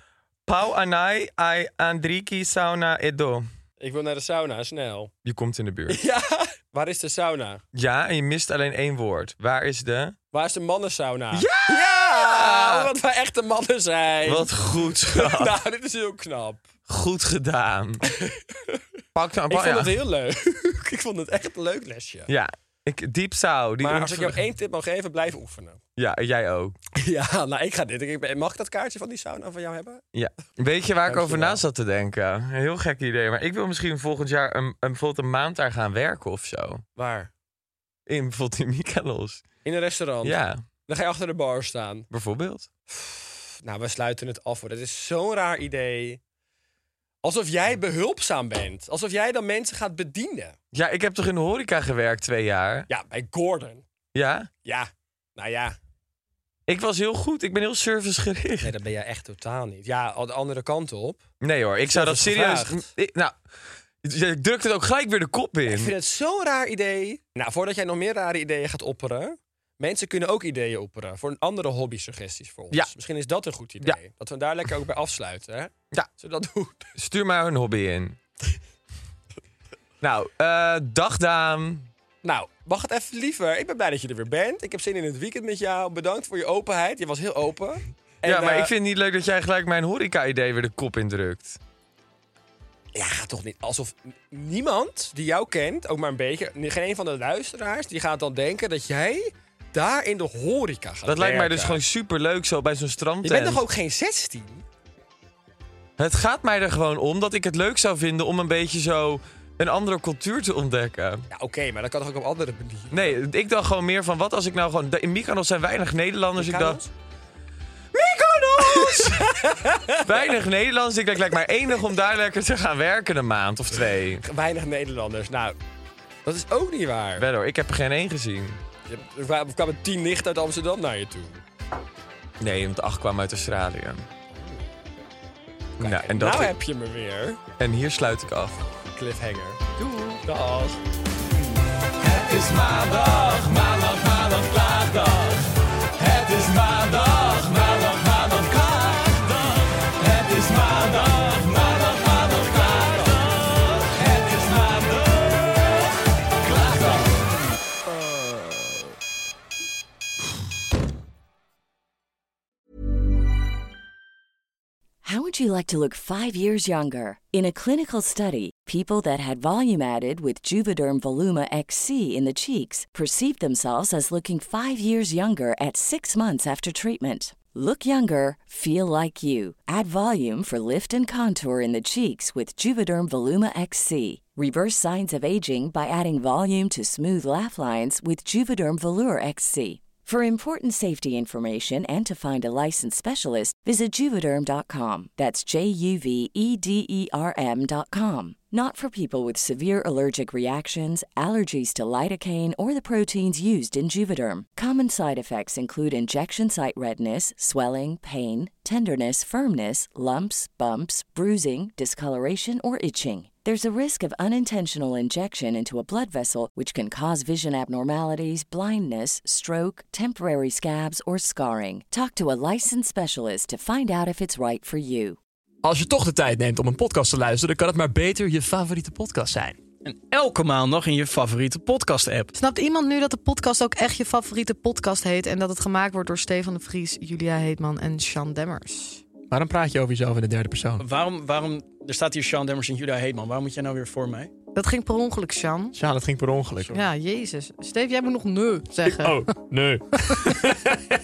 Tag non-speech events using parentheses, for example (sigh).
Pau anai ai andriki sauna edo. Ik wil naar de sauna, snel. Je komt in de buurt. Ja? Waar is de sauna? Ja, en je mist alleen één woord. Waar is de... Waar is de mannensauna? Ja! Ja! Omdat wij echte mannen zijn. Wat goed, schat. (laughs) Nou, dit is heel knap. Goed gedaan. Pak dan Ik vond het heel leuk. (laughs) ik vond het echt een leuk lesje. Ja, ik, diep zou. Die Maar als ik jou onver- één tip mag geven, blijf oefenen. Ja, jij ook. (laughs) Ja, nou, ik ga dit. Ik ben- mag ik dat kaartje van die sauna van jou hebben? Ja. Weet je waar ik over Dankjewel. na zat te denken? Een heel gek idee. Maar ik wil misschien volgend jaar een, een, bijvoorbeeld een maand daar gaan werken of zo. Waar? In bijvoorbeeld in Mykonos. In een restaurant. Ja, Dan ga je achter de bar staan. bijvoorbeeld. Pff, Nou, we sluiten het af. Hoor. Dat is zo'n raar idee. Alsof jij behulpzaam bent. Alsof jij dan mensen gaat bedienen. Ja, ik heb toch in de horeca gewerkt twee jaar? Ja, bij Gordon. Ja. Ja. Nou ja, Ik was heel goed. Ik ben heel servicegericht. nee, dat ben jij echt totaal niet. Ja, al de andere kant op. Nee hoor, ik zou dat Zelfs serieus... gevraagd. Ik- nou, ik druk het ook gelijk weer de kop Ik vind in. het zo'n raar idee. Nou, voordat jij nog meer rare ideeën gaat opperen... Mensen kunnen ook ideeën opperen voor een andere hobby-suggesties voor ons. Ja. Misschien is dat een goed idee. Dat we hem daar lekker ook bij afsluiten. Hè? Ja. Zullen we dat doen? Stuur maar een hobby in. nou, eh dag Daan. Nou, mag het even liever. Ik ben blij dat je er weer bent. Ik heb zin in het weekend met jou. Bedankt voor je openheid. Je was heel open. En, ja, maar eh, ik vind het niet leuk dat jij gelijk mijn horeca-idee weer de kop indrukt. Ja, gaat toch niet. Alsof n- niemand die jou kent, ook maar een beetje... Geen een van de luisteraars, die gaat dan denken dat jij daar in de horeca gaat Dat lijkt mij werken. dus gewoon super leuk zo bij zo'n strand. Je bent toch ook geen 16? Het gaat mij er gewoon om dat ik het leuk zou vinden om een beetje zo een andere cultuur te ontdekken. Ja, oké, maar dat kan toch ook op andere manieren? Nee, ik dacht gewoon meer van wat als ik nou gewoon... In Mykonos zijn weinig Nederlanders. Ik dacht, Mykonos! (laughs) weinig Nederlands. Ik dacht, lijkt mij enig om daar lekker te gaan werken een maand of twee. Weinig Nederlanders. Nou, dat is ook niet waar. Verder, ik heb er geen één gezien. Je hebt- Er kwa- er kwamen tien nichten uit Amsterdam naar je toe. Nee, want acht kwam uit Australië. Nou, en, dat nou heb je me weer. en hier sluit ik af. Cliffhanger. Doei. Dag. Het is maandag, maandag, maandag, klaagdag. Het is maandag, maandag, maandag, klaagdag. Het is maandag, maandag, maandag, klaagdag. Het is maandag, klaagdag. How would you like to look five years younger? In a clinical study, people that had volume added with Juvederm Voluma XC in the cheeks perceived themselves as looking five years younger at six months after treatment. Look younger, feel like you. Add volume for lift and contour in the cheeks with Juvederm Voluma XC. Reverse signs of aging by adding volume to smooth laugh lines with Juvederm Volure XC. For important safety information and to find a licensed specialist, visit juvederm.com. That's J U V E D E R M.com. Not for people with severe allergic reactions, allergies to lidocaine, or the proteins used in Juvederm. Common side effects include injection site redness, swelling, pain, tenderness, firmness, lumps, bumps, bruising, discoloration, or itching. There's a risk of unintentional injection into a blood vessel, which can cause vision abnormalities, blindness, stroke, temporary scabs, or scarring. Talk to a licensed specialist to find out if it's right for you. Als je toch de tijd neemt om een podcast te luisteren, dan kan het maar beter je favoriete podcast zijn. En elke maandag in je favoriete podcast-app. Snapt iemand nu dat de podcast ook echt je favoriete podcast heet en dat het gemaakt wordt door Stefan de Vries, Julia Heetman en Sean Demmers? Waarom praat je over jezelf in de derde persoon? Waarom, waarom, er staat hier Sean Demmers en Julia Heetman. Waarom moet jij nou weer voor mij? Dat ging per ongeluk, Sean. Sjaan, dat ging per ongeluk. Oh, Ja, jezus. Steef, jij moet nog nee zeggen. Oh, nee.